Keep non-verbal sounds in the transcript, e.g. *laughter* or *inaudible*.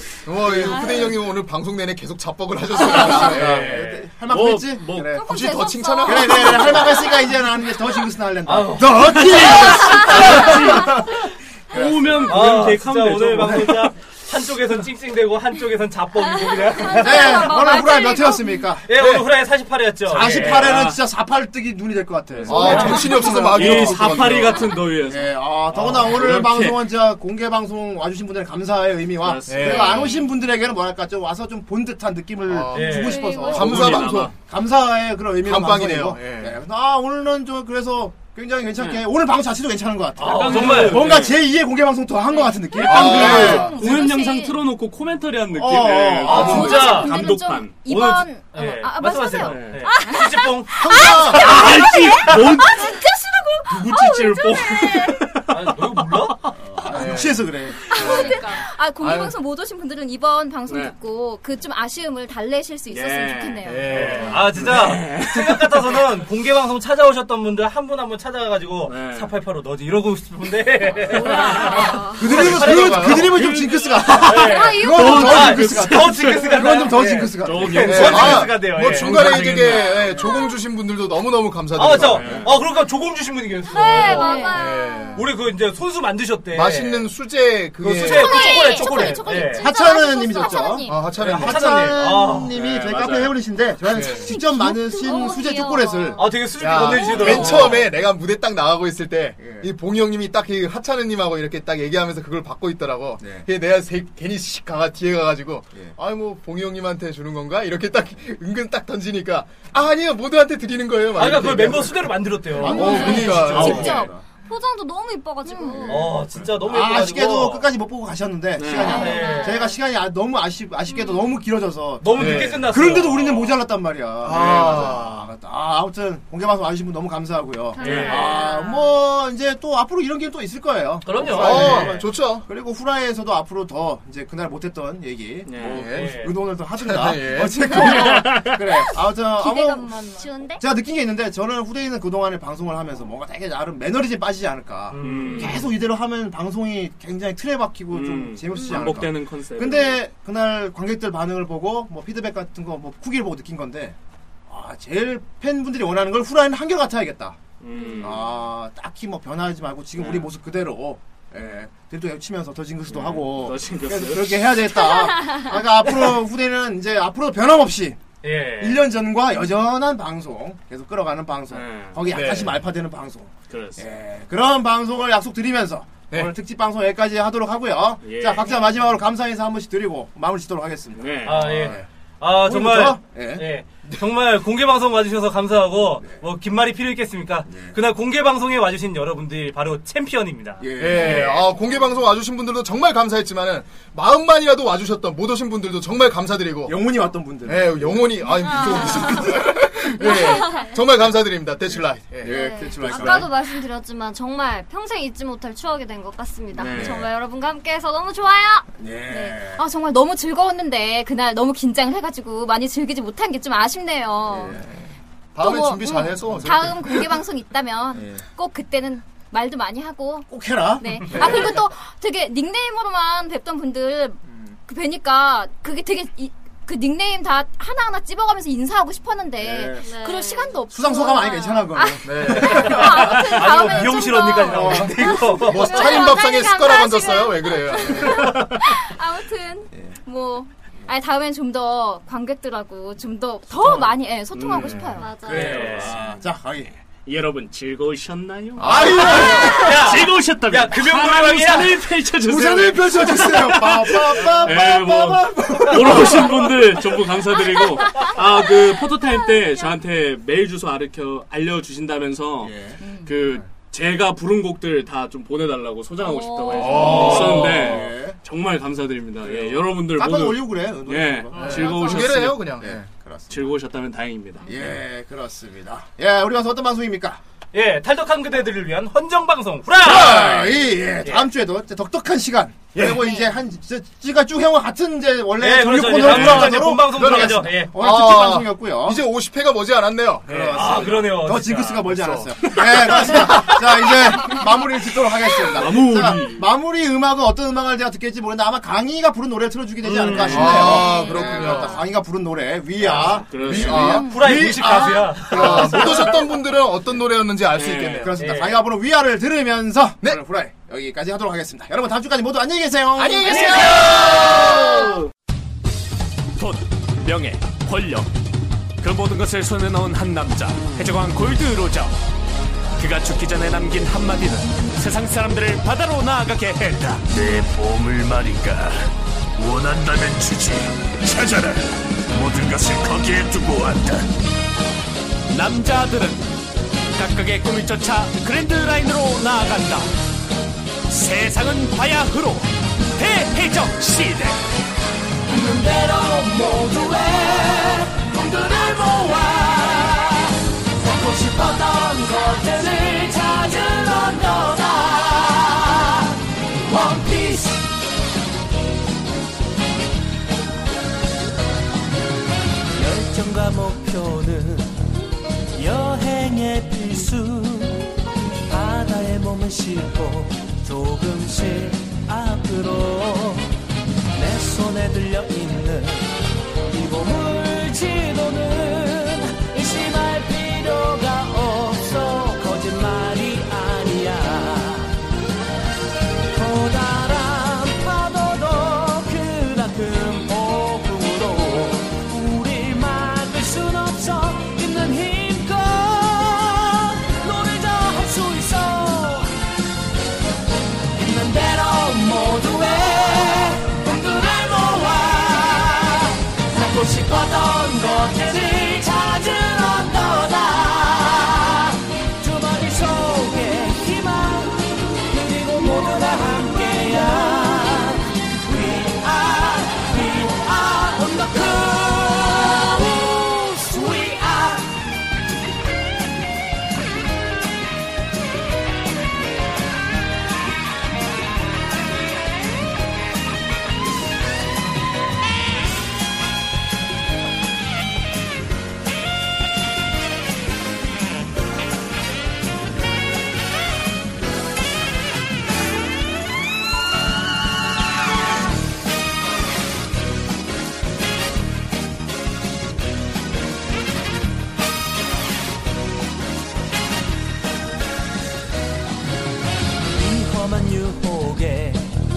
어, 예, 후대인 형님 오늘 방송 내내 계속 자뻑을 하셨어요. 아, 네. 할 만큼 했지? 뭐, 그래. 굳이 재수 더 없어. 칭찬을 네, 그래, 그래, 그래. 할 만큼 했으니까 이제 나는 이제 더 징크스나 할랜다. 네. 아유. 더티! 오면 아, 그냥 계획 진짜 하면 되죠. 오늘 방송 진 한쪽에선 찡찡대고 한쪽에선 자뻑이고 아. 그냥. *laughs* 네, 오늘 후라이 몇 회였습니까? 예, 오늘 후라이 48회였죠. 예. 48회는 진짜 48 뜨기 눈이 될 것 네. 같아. 아 정신이 없어서 막 이 예, 사파리 같은 더위에서. 예, 아, 더구나 오늘 그렇게. 방송은 진짜 공개 방송 와주신 분들의 감사의 의미와 그렇습니다. 그리고 안 오신 분들에게는 뭐랄까 좀 와서 좀 본 듯한 느낌을 아, 예. 주고 싶어서 감사 방송. 감사의 그런 의미로 감빵이네요. 방송이고. 예. 네, 아 오늘은 좀 그래서 굉장히 괜찮게 오늘 방송 자체도 괜찮은 것 같아요. 아, 정말. 뭔가 제2의 공개 방송 더 한 것 같은 느낌. 약간 아, 그 공연 사실- 영상 틀어놓고 코멘터리 한 느낌. 어, 예. 어, 아, 진짜. 근데는 감독판. 뭐 좀 이번 어, 예. 아, 아, 말씀하세요. 예. 찌찌뽕. 알지? 뭔? 아, 진짜 싫어, 누구 찌찌를 뽑 아, 너 이거 몰라? 취해서 아, 네. 그래. 아 공개 방송 못 오신 분들은 이번 방송 네. 듣고 그 좀 아쉬움을 달래실 수 있었으면 예. 좋겠네요. 예. 아 진짜 생각 같아서는 공개 방송 찾아오셨던 분들 한 분 한 분 찾아가가지고 네. 488로 너지 이러고 싶은데 그들이면 잘해봐요. 그들이면 좀 징크스가. 아, 이거 그건 좀더 아, 징크스가. 더 징크스가 그건 좀 더 나요. 징크스가. 조금 예. 영상. 아, 징크스가 돼요, 뭐 예. 중간에 영상 이게 예, 조공 주신 분들도 너무너무 감사드립니다. 아, 저, 어, 그러니까 조공 주신 분이 계셨어. 네, 맞아요. 우리 그 이제 손수 만드셨대. 맛있는 수제 그 예. 그게 수제 초콜릿, 초콜릿, 초콜릿. 초콜릿, 네. 예. 초콜릿. 하찮은 님이셨죠? 하찮은 님. 어. 아, 하찮은 네, 거. 하찮은 하찬님이 네, 저희 맞아요. 카페 회원이신데 저희는 네. 직접 만드신 너무 수제 귀여워. 초콜릿을 아, 되게 수줍게 야, 건네주시더라고. 맨 처음에 내가 무대 딱 나가고 있을 때, 예. 이 봉이 형님이 딱 그 하찮은님하고 이렇게 딱 얘기하면서 그걸 받고 있더라고. 네. 그게 내가 세- 괜히 씩 가가 뒤에 가가지고, 예. 아이 뭐 봉이 형님한테 주는 건가? 이렇게 딱 *laughs* 은근 딱 던지니까, 아, 아니에요 모두한테 드리는 거예요. 막 아, 그러니까 이렇게 그 멤버 얘기하고. 수대로 아, 만들었대요. 어, 그러니까. 직접. 포장도 너무 이뻐가지고. 어, 진짜 너무 예뻐가지고. 네. 아, 아쉽게도 끝까지 못 보고 가셨는데 시간이 아, 네. 저희가 시간이 아- 너무 아쉽 아쉽게도 너무 길어져서 너무 네. 늦게 끝났어. 예. 그런데도 우리는 모자랐단 말이야. 아. 네, 맞아. 아, 아무튼 공개 방송 와주신 분 너무 감사하고요. 예. 아, 뭐 이제 또 앞으로 이런 게 또 있을 거예요. 그럼요. 어, 아, 네. 좋죠. 그리고 후라이에서도 앞으로 더 이제 그날 못했던 얘기, 네. 뭐 예. 의논을 더 하든가. 예. 어쨌건 그래. 아무튼 아무 기대감만 주는데? 제가 느낀 게 있는데 저는 후대인은 그동안에 방송을 하면서 뭔가 되게 나름 매너리즘에 빠지지 않을까. 음. 계속 이대로 하면 방송이 굉장히 틀에 박히고 좀 음. 재미없지 않을까. 반복되는 컨셉. 근데 그날 관객들 반응을 보고 뭐 피드백 같은 거 뭐 후기를 보고 느낀 건데 아 제일 팬분들이 원하는 걸 후라이는 한결 같아야겠다. 음. 아 딱히 뭐 변하지 말고 지금 네. 우리 모습 그대로 예 들도 외치면서 더 징그스도 하고 더 징그스. 그래서 그렇게 해야 *laughs* 되겠다. 그러니까 앞으로 후대는 이제 앞으로 변함없이 네. 예. 1년 전과 여전한 방송 계속 끌어가는 방송 네. 거기 약간씩 네. 알파되는 방송 그렇습니다. 예, 그런 방송을 약속드리면서 네. 오늘 특집 방송 여기까지 하도록 하고요. 예. 자, 각자 마지막으로 감사 인사 한 번씩 드리고 마무리 짓도록 하겠습니다. 네. 아, 예. 아, 정말. 오늘부터? 예. 네. 예. 정말 공개 방송 와주셔서 감사하고 뭐 긴 말이 필요 있겠습니까? 그날 공개 방송에 와주신 여러분들이 바로 챔피언입니다. 예. 예, 아, 공개 방송 와주신 분들도 정말 감사했지만은, 마음만이라도 와주셨던 못 오신 분들도 정말 감사드리고, 영혼이 왔던 분들. 네. 예, 영혼이, 아이, 무슨, *laughs* 예, 정말 감사드립니다. 대출라이. 예. 예, 대출 말씀. 네. 아까도 말씀드렸지만 정말 평생 잊지 못할 추억이 된 것 같습니다. 네. 정말 여러분과 함께해서 너무 좋아요. 예. 아 정말 너무 즐거웠는데 그날 너무 긴장을 해가지고 많이 즐기지 못한 게 좀 아쉽네요. 다음에 또 뭐, 준비 잘해서. 저렇게. 다음 공개 방송 있다면 네. 예. 꼭 그때는 말도 많이 하고 꼭 해라. 네. 아 그리고 또 되게 닉네임으로만 뵙던 분들 그 뵈니까 그게 되게 이- 그 닉네임 다 하나하나 찝어가면서 인사하고 싶었는데 네. 그럴 시간도 없고 수상 소감 아니 괜찮아 그거. 아무튼 아니 다음에 뭐 미용실 언니까지 좀더 네. *laughs* 나왔는데 이거 뭐, 차림 밥상에 사장님 숟가락 감사하시고. 얹었어요? 왜 그래요? 네. 아무튼 뭐 아니 다음엔 좀 더 관객들하고 좀 더 더 많이 예, 소통하고 음. 싶어요. 네. 그래요. 아, 자, 가기. 여러분 즐거우셨나요? 아유, 즐거우셨다면 야, 금요일이야. 사랑의 우산을 네. 펼쳐주세요. *laughs* *laughs* 우산을 펼쳐주세요. 예, 뭐, 빠빠빠빠빠빠. 오러오신 분들 전부 감사드리고, 아, 그, 포토타임 때 저한테 메일 주소 알려, 알려주신다면서, 예. 네. 그, 제가 부른 곡들 다 좀 보내달라고 소장하고 싶다고 오. 어. 아. 해서 있었는데, 예. 네. 정말 감사드립니다. 예, 여러분들 깜빡 모두, 올리고 그래. 노래 예, 부르는 거. 네, 공개를 해요, 즐거우셨으면, 네. 그냥. 예. 그렇습니다. 즐거우셨다면 다행입니다. 예, 그렇습니다. 예, 우리 와서 어떤 방송입니까? 예, 탈덕한 그대들을 위한 헌정 방송 후라! 아, 이, 예, 다음 주에도 이제 덕덕한 시간. 그리고 이제 한 진짜 찌가 쭉 해온 같은 이제 원래 예, 전력 그렇죠. 본 이제 다음 주에 이제 본 방송 들어가죠. 예. 오늘 특집 아, 방송이었고요. 이제 50회가 머지 않았네요. 예, 아, 그러네요. 더 진짜. 징크스가 멀지 않았어요. 네, 그렇습니다. 자, 이제 마무리를 짓도록 하겠습니다. 마무리. 마무리 음악은 어떤 음악을 제가 듣겠지 모르는데 아마 강희가 부른 노래를 틀어주게 되지 않을까 싶네요. 아, 그렇군요. 그렇다. 강희가 부른 노래, 위아. 그렇습니다. 후라이 공식 가수야. 아, 못 오셨던 분들은 어떤 노래였는지 알 수 예. 있겠네요. 그렇습니다. 예. 강희가 부른 위아를 들으면서 네. 오늘 후라이 여기까지 하도록 하겠습니다. 여러분 다음 주까지 모두 안녕히 계세요. 안녕히 계세요. 돈, 명예, 권력 그 모든 것을 손에 넣은 한 남자 해적왕 골드 로저 그가 죽기 전에 남긴 한마디는 세상 사람들을 바다로 나아가게 했다 내 보물 말인가 원한다면 주지 찾아라 모든 것을 거기에 두고 왔다 남자들은 각각의 꿈을 쫓아 그랜드 라인으로 나아간다 세상은 바야흐로 대해적 시대 있는 대로 모두의 꿈들을 모아 걷고 싶었던 것들을 찾으러 떠나 원피스 열정과 목표는 여행의 필수 바다에 몸을 싣고 조금씩 앞으로 내 손에 들려있는 이 보물 지도는 의심할 필요가 없어 거짓말이 아니야 커다란 파도도 그만큼 폭풍으로 우리 막을 순 없어 있는 힘껏 노래자 할 수 있어 있는 대로 모두의 꿈들을 모아 갖고 싶었던 것들을 찾으러 떠나 주머니 속에 희망 그리고 모두 다 함께야 We are, we are on the cruise We are 위험한 유혹에